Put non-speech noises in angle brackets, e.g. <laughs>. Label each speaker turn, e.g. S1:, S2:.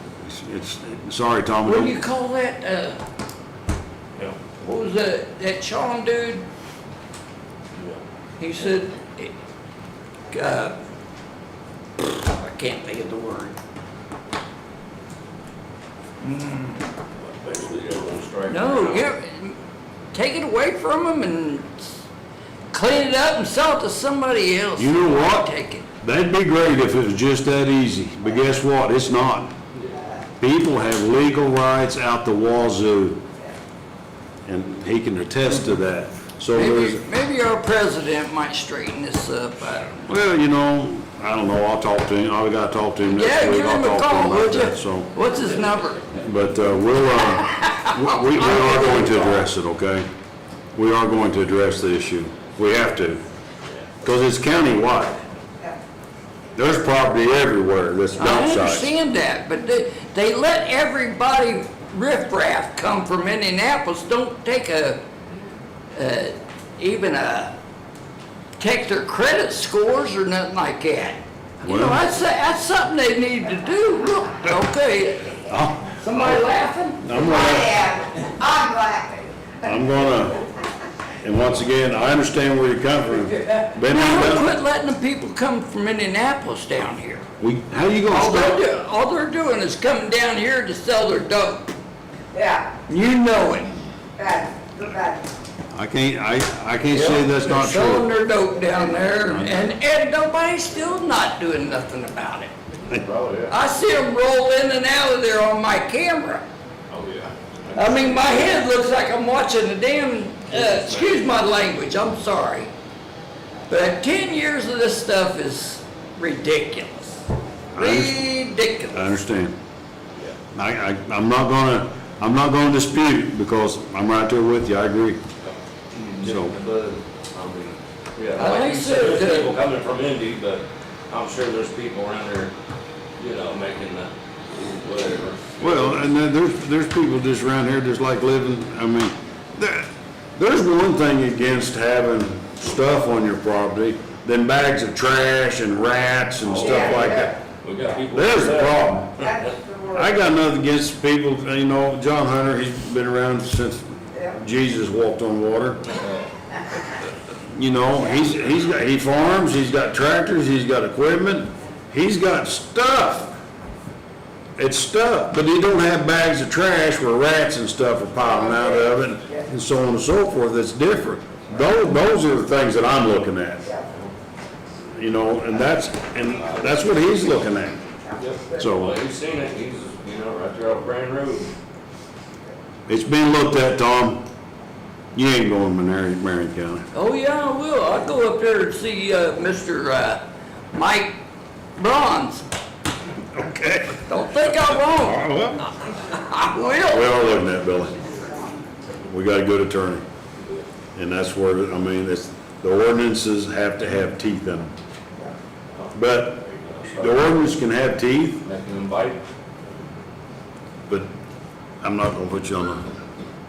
S1: It's, sorry, Tom,
S2: What do you
S1: don't-
S2: call that, uh,
S3: Yeah,
S2: what was that, that Sean dude?
S3: yeah.
S2: He said, it- uh, I can't think of the word.
S3: Basically, it was straight.
S2: No, yeah, take it away from them and clean it up and sell it to somebody else.
S1: You know what?
S2: Take it.
S1: that'd be great if it was just that easy, but guess what? It's not. People have legal rights out the wazoo, and he can attest to that. So
S2: Maybe,
S1: there's,
S2: maybe our president might straighten this up, I don't know.
S1: well, you know, I don't know, I'll talk to him, I gotta talk to him next
S2: Yeah,
S1: week.
S2: give
S1: I'll
S2: him a
S1: talk to him
S2: call,
S1: about
S2: would you?
S1: that. So,
S2: What's his number?
S1: but uh, we'll, uh, we, we are going to address it, okay? We are going to address the issue. We have to, because it's countywide. There's property everywhere that's
S2: I
S1: dump sites.
S2: understand that, but they, they let everybody riffraff come from Indianapolis, don't take a, uh, even a, take their credit scores or nothing like that. You know,
S1: Well-
S2: that's, that's something they need to do, look, okay,
S1: I'm
S2: somebody laughing?
S1: I'm
S4: I
S1: gonna,
S4: am, I'm laughing.
S1: I'm gonna, and once again, I understand where you're coming from. Been
S2: No,
S1: down-
S2: quit letting the people come from Indianapolis down here.
S1: We, how you
S2: All
S1: gonna
S2: they're,
S1: stop?
S2: do- all they're doing is coming down here to sell their dope.
S4: Yeah,
S2: You know it.
S4: bad, bad.
S1: I can't, I, I can't say that's not
S2: They're Selling
S1: true.
S2: their dope down there, and, and nobody's still not doing nothing about it.
S3: Oh, yeah,
S2: I see them roll in and out of there on my camera.
S3: oh, yeah.
S2: I mean, my head looks like I'm watching a damn, uh, excuse my language, I'm sorry. But ten years of this stuff is ridiculous.
S1: I understand. I
S2: Ridiculous.
S1: understand.
S3: Yeah.
S1: I, I, I'm not gonna, I'm not gonna dispute it because I'm right there with you, I agree. So,
S3: But, I mean, yeah,
S2: I
S3: like
S2: think
S3: you
S2: so,
S3: said,
S2: too.
S3: there's people coming from Indy, but I'm sure there's people around there, you know, making the, whatever.
S1: well, and then there's, there's people just around here just like living, I mean, there, there's one thing against having stuff on your property than bags of trash and rats and stuff like that.
S3: We got people.
S1: There's a problem.
S4: That's the word.
S1: I got nothing against people, you know, John Hunter, he's been around since Jesus walked on water. You know, he's, he's got, he farms, he's got tractors, he's got equipment, he's got stuff. It's stuff, but he don't have bags of trash where rats and stuff are piling out of it and so on and so forth, that's different. Those, those are the things that I'm looking at. You know, and that's, and that's what he's looking at. So-
S3: Well, he's seen it, he's, you know, right there on Brand Road.
S1: It's been looked at, Tom. You ain't going to Marion, Marion County.
S2: Oh, yeah, I will. I'll go up there and see, uh, Mr. uh, Mike Bronze.
S1: Okay.
S2: Don't think I won't.
S1: Well,
S2: <laughs> I will.
S1: we are looking at Billy. We got a good attorney. And that's where, I mean, it's, the ordinances have to have teeth in them. But
S3: You know, start
S1: the ordinance can have teeth,
S3: Making them bite.
S1: but I'm not gonna put you on the,